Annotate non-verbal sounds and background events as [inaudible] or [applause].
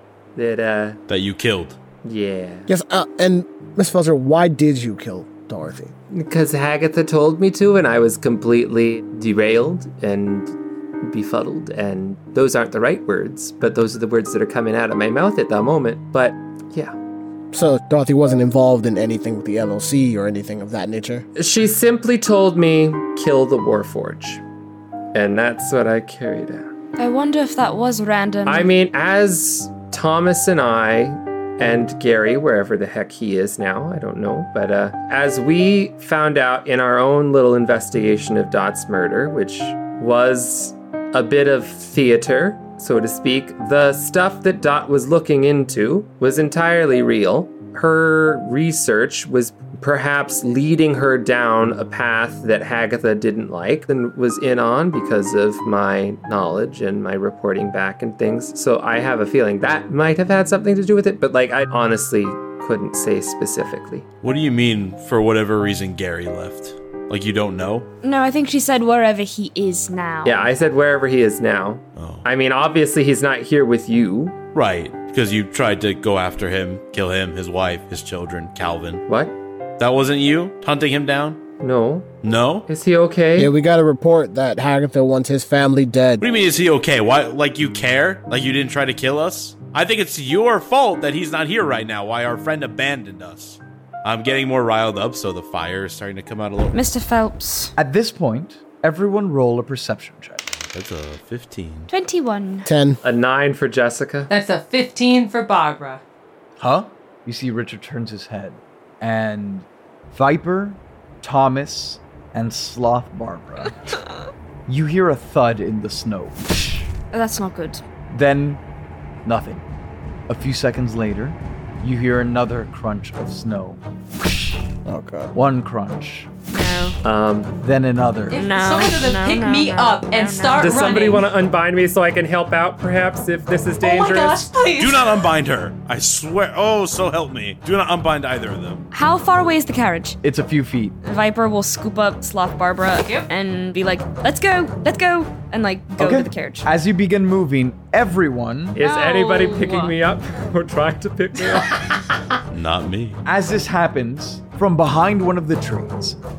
that, uh, That you killed. yeah. Yes, uh, and Miss Felcher, why did you kill Dorothy? Because Hagatha told me to, and I was completely derailed and befuddled. And those aren't the right words, but those are the words that are coming out of my mouth at the moment. But yeah. So Dorothy wasn't involved in anything with the LLC or anything of that nature. She simply told me, kill the Warforge. And that's what I carried out. I wonder if that was random. I mean, as Thomas and I and Gary, wherever the heck he is now, I don't know, but uh, as we found out in our own little investigation of Dot's murder, which was a bit of theater, so to speak, the stuff that Dot was looking into was entirely real. Her research was perhaps leading her down a path that Hagatha didn't like and was in on because of my knowledge and my reporting back and things. So I have a feeling that might have had something to do with it, but like I honestly couldn't say specifically. What do you mean, for whatever reason, Gary left? Like, you don't know? no, I think she said wherever he is now. Yeah, I said wherever he is now. I mean, obviously he's not here with you. Oh. Right, because you tried to go after him, kill him, his wife, his children, Calvin. What? That wasn't you hunting him down? No. No? Is he okay? Yeah, we got a report that Hagatha wants his family dead. What do you mean? Is he okay? Why? Like you care? Like you didn't try to kill us? I think it's your fault that he's not here right now. Why our friend abandoned us? I'm getting more riled up, so the fire is starting to come out a little. Mr. Phelps. At this point, everyone roll a perception check. That's a 15. 21. 10. A 9 for Jessica. That's a 15 for Barbara. Huh? You see, Richard turns his head, and Viper, Thomas, and Sloth Barbara. you hear a thud in the snow. That's not good. Then, nothing. A few seconds later, you hear another crunch of snow. Oh god. One crunch. No. Um. Then another. If someone doesn't pick me up and start Does somebody running. Oh want to unbind me so I can help out, perhaps, if this is dangerous? please. Do not unbind her. I swear. Oh, so help me. Do not unbind either of them. How far away is the carriage? It's a few feet. Viper will scoop up Sloth Barbara and be like, let's go, let's go, and like go to the carriage. As you begin moving, everyone Is anybody picking me up [laughs] or trying to pick me up? Not me. As this happens, from behind one of the trees,